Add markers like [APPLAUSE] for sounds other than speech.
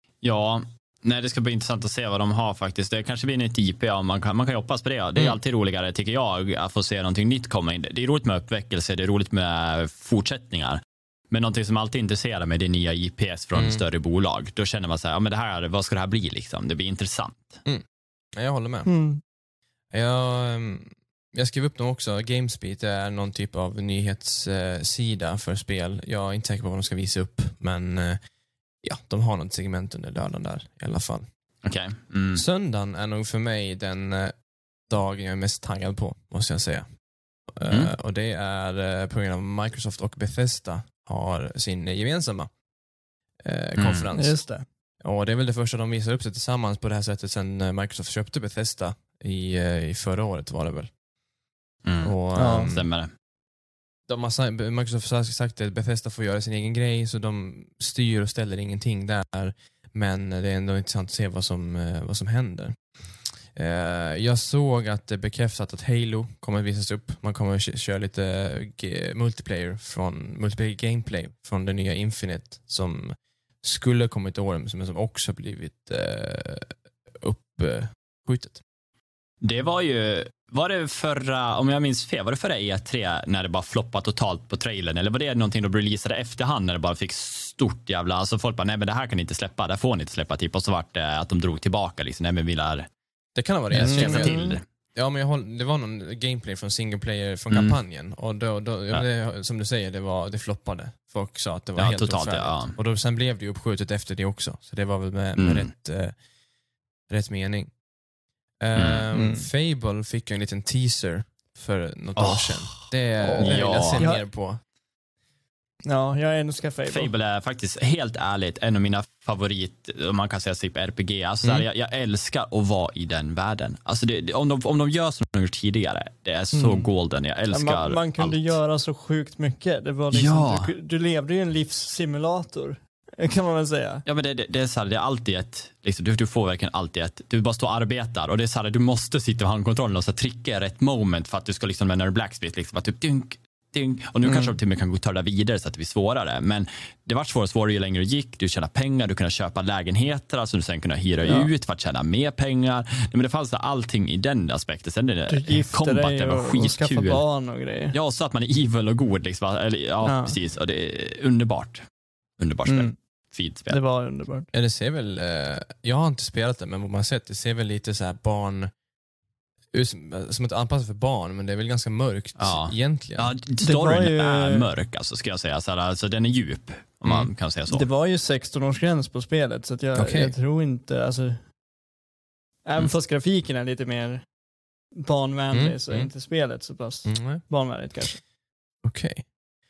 Ja, nej, det ska bli intressant att se vad de har faktiskt. Det kanske blir nytt IP, ja, man kan, man kan hoppas på det. Det är mm. alltid roligare, tycker jag, att få se någonting nytt komma in. Det är roligt med uppväckelse, det är roligt med fortsättningar. Men någonting som alltid intresserar mig det är nya IPs från mm. större bolag. Då känner man så här, ja, men det här, vad ska det här bli liksom? Det blir intressant. Mm. Jag håller med. Mm. Jag, ehm, jag skrev upp dem också. Gamesbeat är någon typ av nyhetssida för spel. Jag är inte säker på vad de ska visa upp, men eh, ja, de har något segment under lördagen där i alla fall. Okay. Mm. Söndagen är nog för mig den eh, dagen jag är mest taggad på, måste jag säga. Eh, mm. Uh, och Det är uh, på grund av Microsoft och Bethesda har sin gemensamma uh, konferens. Just det. Och Det är väl det första de visar upp sig tillsammans på det här sättet sen Microsoft köpte Bethesda i, i förra året var det väl. Mm. Och, ja, um, stämmer det. De har, Microsoft har sagt att Bethesda får göra sin egen grej, så de styr och ställer ingenting där. Men det är ändå intressant att se vad som, eh, vad som händer. Eh, jag såg att det bekräftat att Halo kommer att visas upp. Man kommer att köra lite eh, multiplayer, från, multiplayer gameplay från det nya Infinite som skulle kommit i år, men som också blivit uppskjutet. Det var ju, var det förra, om jag minns fel, var det förra E3 när det bara floppade totalt på trailern? Eller var det någonting de releasade efterhand när det bara fick stort jävla, alltså folk bara, nej men det här kan ni inte släppa, det här får ni inte släppa, typ. Och så vart det att de drog tillbaka liksom, nej men vi lär det kan ha varit det. Mm. till. Ja, men jag håll, det var någon gameplay från single player från mm. kampanjen och då, då ja. det, som du säger, det, var, det floppade. Folk sa att det var ja, helt totalt, ja. Och då, sen blev det uppskjutet efter det också, så det var väl med, med mm. rätt, eh, rätt mening. Um, Fable fick en liten teaser för något oh. år sedan. Det, oh. vill jag se mer på. Ja, jag älskar Fable. Fable är faktiskt helt ärligt en av mina favorit, om man kan säga typ RPG. Alltså, mm. jag, jag, älskar att vara i den världen. Alltså, det, om, de, om de gör som de gjort tidigare, det är så mm. golden. Jag älskar man, man kunde allt. göra så sjukt mycket. Det var liksom, ja. du, du levde i en livssimulator [LAUGHS] kan man väl säga. Ja, men det, det, det är så här, det är alltid ett, liksom, du, du, får verkligen alltid ett, du bara står och arbetar och det är så här, du måste sitta med handkontrollen och så tricka i rätt moment för att du ska liksom, när du blacksmith, liksom, att typ dunk, dunk. Och nu mm. kanske de till och med kan gå det vidare så att det blir svårare. Men det var svårare och svårare ju längre det gick. Du tjänade pengar, du kunde köpa lägenheter, alltså du sen kunde hyra ja. ut för att tjäna mer pengar. Men det fanns allting i den aspekten. Sen det, du gifte combat, dig och, skitkul. och skaffa barn och grejer. Ja, så att man är evil och god. Liksom. Eller, ja, ja, precis. Och det är underbart. Underbart spel. Mm fint spel. Det var underbart. Ja, det ser väl, eh, jag har inte spelat det, men vad man sett, det ser väl lite så här barn som ett anpassat för barn, men det är väl ganska mörkt ja. egentligen. Ja, storyn ju... är mörk, alltså, ska jag säga. Så alltså, den är djup, om mm. man kan säga så. Det var ju 16-årsgräns på spelet, så jag, okay. jag, tror inte, alltså, även mm. fast grafiken är lite mer barnvänlig mm. så är mm. inte spelet så pass mm. barnvänligt kanske. Okej. Okay.